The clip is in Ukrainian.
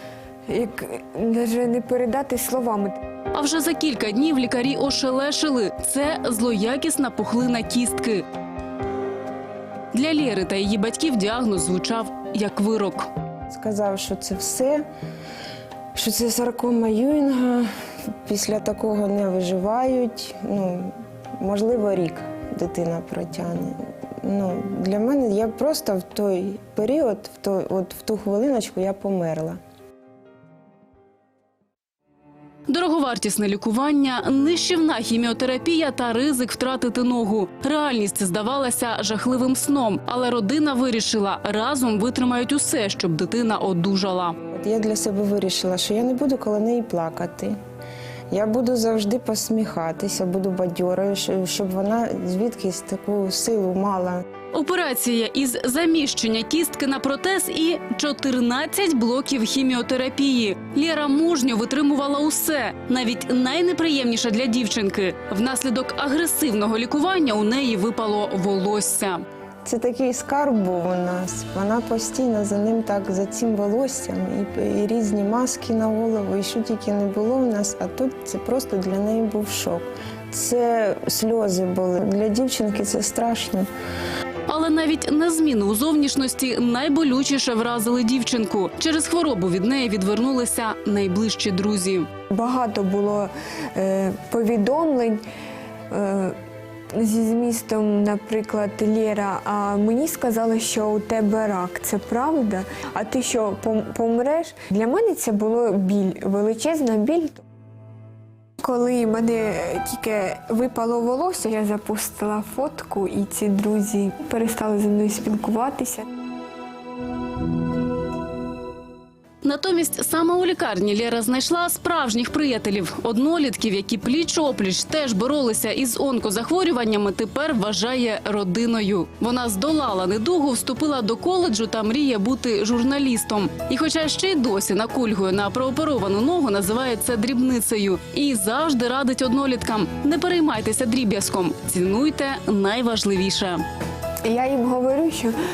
як навіть не передати словами. А вже за кілька днів лікарі ошелешили. Це злоякісна пухлина кістки. Для Лєри та її батьків діагноз звучав як вирок. Сказав, що це все, що це саркома Юінга. Після такого не виживають. Ну, можливо, рік дитина протягне. Ну, для мене я просто в той період, в той, от в ту хвилиночку я померла. Дороговартісне лікування, нищівна хіміотерапія та ризик втратити ногу. Реальність здавалася жахливим сном, але родина вирішила разом витримають усе, щоб дитина одужала. Я для себе вирішила, що я не буду коло неї плакати. Я буду завжди посміхатися, буду бадьорою, щоб вона звідкись таку силу мала. Операція із заміщення кістки на протез і 14 блоків хіміотерапії. Лєра мужньо витримувала усе, навіть найнеприємніше для дівчинки. Внаслідок агресивного лікування у неї випало волосся. Це такий скарб був у нас. Вона постійно за ним так за цим волоссям, і, і різні маски на голову, і що тільки не було в нас. А тут це просто для неї був шок. Це сльози були. Для дівчинки це страшно. Але навіть на зміну у зовнішності найболючіше вразили дівчинку. Через хворобу від неї відвернулися найближчі друзі. Багато було е, повідомлень е, зі змістом, наприклад, Лєра, а мені сказали, що у тебе рак. Це правда? А ти що, пом- помреш? Для мене це було біль, величезна біль. Коли мене тільки випало волосся, я запустила фотку, і ці друзі перестали зі мною спілкуватися. Натомість саме у лікарні Лєра знайшла справжніх приятелів, однолітків, які пліч опліч теж боролися із онкозахворюваннями. Тепер вважає родиною. Вона здолала недугу, вступила до коледжу та мріє бути журналістом. І, хоча ще й досі накульгує на прооперовану ногу, називає це дрібницею і завжди радить одноліткам: не переймайтеся дріб'язком, цінуйте найважливіше. Я їм говорю, що